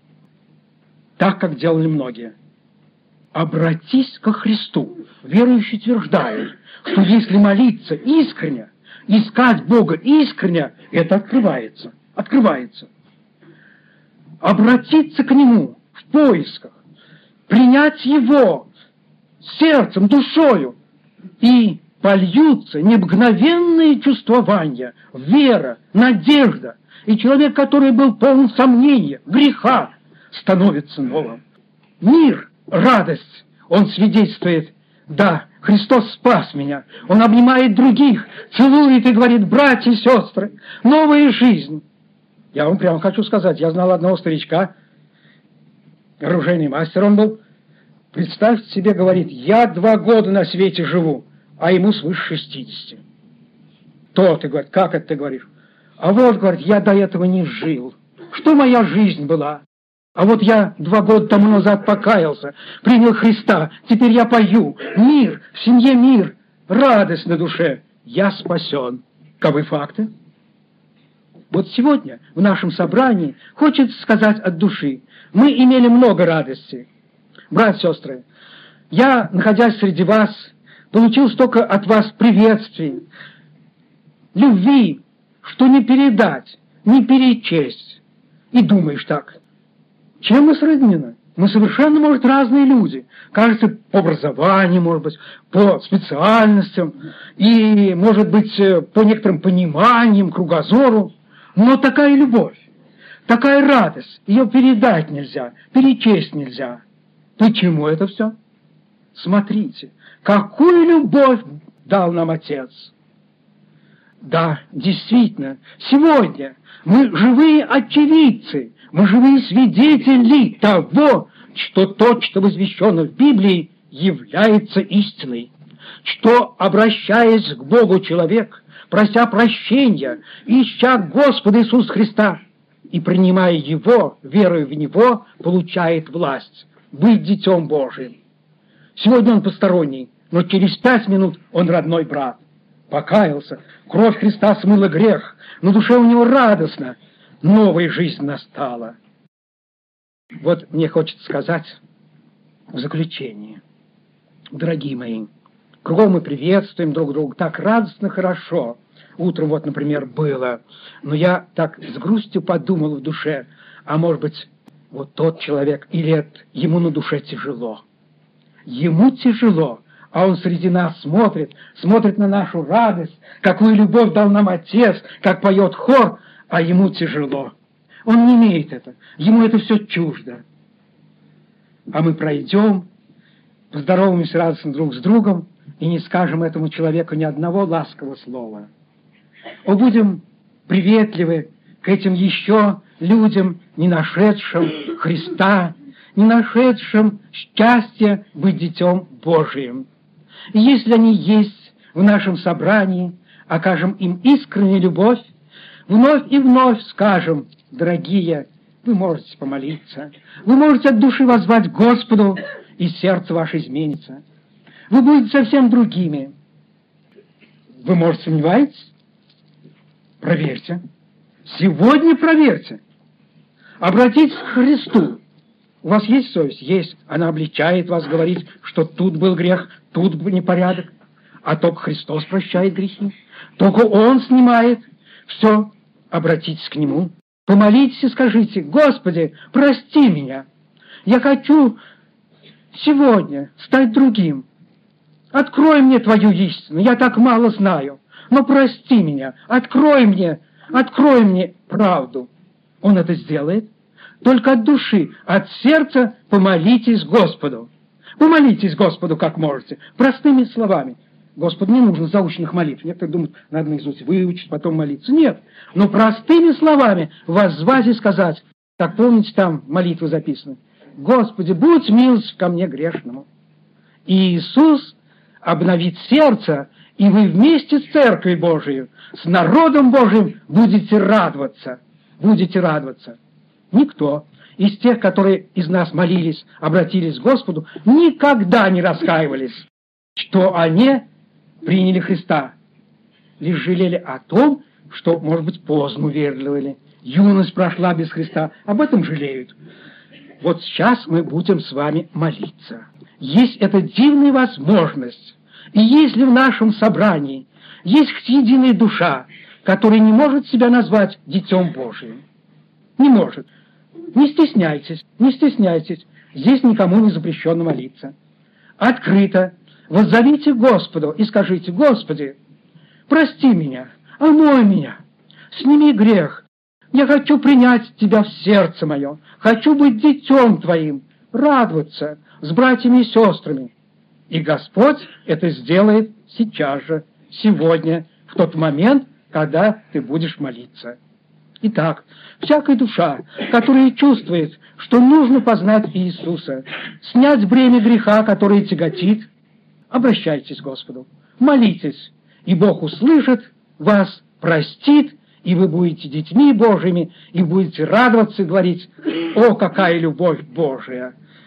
Так, как делали многие. Обратись ко Христу. Верующие утверждают, что если молиться искренне, искать Бога искренне, это открывается. Открывается. Обратиться к Нему в поисках, принять Его сердцем, душою и польются необыкновенные чувствования, вера, надежда, и человек, который был полон сомнения, греха, становится новым. Мир, радость, он свидетельствует, да, Христос спас меня, он обнимает других, целует и говорит, братья и сестры, новая жизнь. Я вам прямо хочу сказать, я знал одного старичка, оружейный мастер он был. Представьте себе, говорит, я два года на свете живу, а ему свыше шестидесяти. То ты, говорит, как это ты говоришь? А вот, говорит, я до этого не жил. Что моя жизнь была? А вот я два года тому назад покаялся, принял Христа, теперь я пою. Мир, в семье мир, радость на душе. Я спасен. Каковы факты? Вот сегодня в нашем собрании хочется сказать от души. Мы имели много радости. Братья и сестры, я, находясь среди вас, получил столько от вас приветствий, любви, что не передать, не перечесть. И думаешь так, чем мы сроднены? Мы совершенно, может, разные люди. Кажется, по образованию, может быть, по специальностям, и, может быть, э, по некоторым пониманиям, кругозору. Но такая любовь, такая радость, ее передать нельзя, перечесть нельзя. Почему это все? Смотрите, какую любовь дал нам Отец. Да, действительно, сегодня мы живые очевидцы, мы живые свидетели того, что то, что возвещено в Библии, является истиной, что, обращаясь к Богу человек, прося прощения, ища Господа Иисуса Христа и принимая Его, веруя в Него, получает власть, быть Детем Божиим. Сегодня он посторонний, но через пять минут он родной брат. Покаялся, кровь Христа смыла грех, на душе у него радостно, новая жизнь настала. Вот мне хочется сказать в заключение, дорогие мои, кругом мы приветствуем друг друга, так радостно, хорошо. Утром вот, например, было, но я так с грустью подумал в душе, а может быть, вот тот человек, или это ему на душе тяжело. Ему тяжело, а он среди нас смотрит, смотрит на нашу радость, какую любовь дал нам Отец, как поет хор, а ему тяжело. Он не имеет это, ему это все чуждо. А мы пройдем, поздороваемся радостно друг с другом и не скажем этому человеку ни одного ласкового слова. О, будем приветливы к этим еще людям, не нашедшим Христа, не нашедшим счастья быть Детем Божиим. И если они есть в нашем собрании, окажем им искреннюю любовь, вновь и вновь скажем, дорогие, вы можете помолиться, вы можете от души возвать Господу, и сердце ваше изменится. Вы будете совсем другими. Вы, может, сомневаетесь? Проверьте. Сегодня проверьте. Обратитесь к Христу. У вас есть совесть? Есть. Она обличает вас, говорит, что тут был грех, тут был непорядок. А только Христос прощает грехи. Только Он снимает. Все, обратитесь к Нему. Помолитесь и скажите, Господи, прости меня. Я хочу сегодня стать другим. Открой мне Твою истину, я так мало знаю. Но прости меня, открой мне, открой мне правду. Он это сделает. Только от души, от сердца помолитесь Господу. Помолитесь Господу как можете, простыми словами. Господу не нужно заученных молитв. Некоторые думают, надо наизусть выучить, потом молиться. Нет, но простыми словами воззвать и сказать, как помните, там молитвы записаны. Господи, будь милостив ко мне грешному. И Иисус обновит сердце, и вы вместе с Церковью Божией, с народом Божьим будете радоваться. Будете радоваться. Никто из тех, которые из нас молились, обратились к Господу, никогда не раскаивались, что они приняли Христа. Лишь жалели о том, что, может быть, поздно уверовали. Юность прошла без Христа. Об этом жалеют. Вот сейчас мы будем с вами молиться. Есть эта дивная возможность. И если в нашем собрании есть единая душа, которая не может себя назвать Детем Божиим, не может, не стесняйтесь, не стесняйтесь. Здесь никому не запрещено молиться. Открыто. Воззовите Господу и скажите, Господи, прости меня, омой меня, сними грех. Я хочу принять Тебя в сердце мое, хочу быть детем Твоим, радоваться с братьями и сестрами. И Господь это сделает сейчас же, сегодня, в тот момент, когда ты будешь молиться. Итак, всякая душа, которая чувствует, что нужно познать Иисуса, снять бремя греха, которое тяготит, обращайтесь к Господу, молитесь, и Бог услышит вас, простит, и вы будете детьми Божьими, и будете радоваться и говорить, «О, какая любовь Божия!»